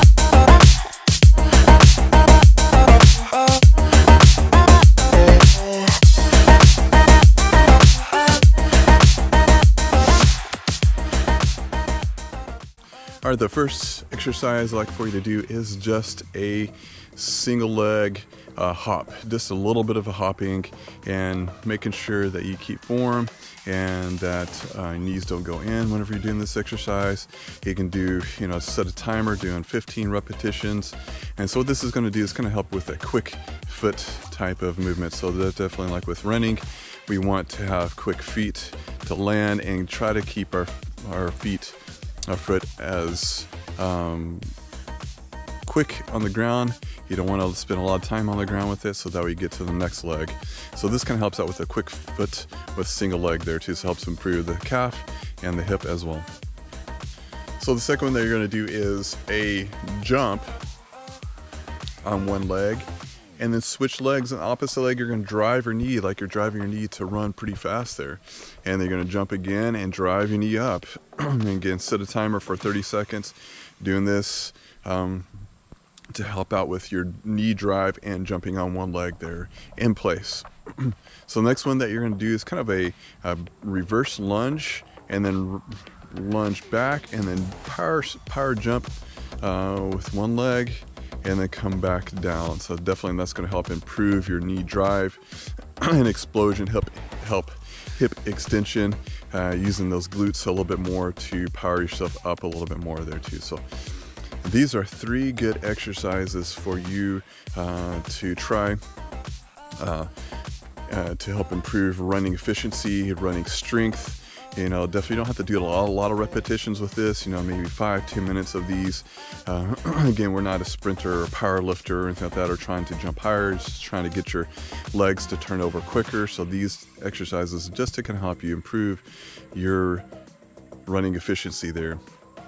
All right, the first exercise I'd like for you to do is just a single leg uh, hop, just a little bit of a hopping and making sure that you keep form and that uh, knees don't go in whenever you're doing this exercise. You can do, you know, set a timer doing 15 repetitions. And so what this is gonna do is gonna help with a quick foot type of movement. So that definitely like with running, we want to have quick feet to land and try to keep our, our feet foot as um, quick on the ground. You don't want to spend a lot of time on the ground with it, so that we get to the next leg. So this kind of helps out with a quick foot with single leg there too, so helps improve the calf and the hip as well. So the second one that you're going to do is a jump on one leg and then switch legs and opposite leg you're going to drive your knee like you're driving your knee to run pretty fast there. And you're going to jump again and drive your knee up. And again set a timer for 30 seconds doing this um, to help out with your knee drive and jumping on one leg there in place. So the next one that you're going to do is kind of a, a reverse lunge and then lunge back and then power power jump uh, with one leg and then come back down. So definitely that's going to help improve your knee drive and explosion, help help hip extension, uh, using those glutes a little bit more to power yourself up a little bit more there too. So these are three good exercises for you uh, to try. Uh, uh to help improve running efficiency, running strength, you know, definitely don't have to do a lot, a lot of repetitions with this, you know, maybe five, ten minutes of these. Uh, again, we're not a sprinter or power lifter or anything like that, or trying to jump higher, just trying to get your legs to turn over quicker. So these exercises just to kind of help you improve your running efficiency there.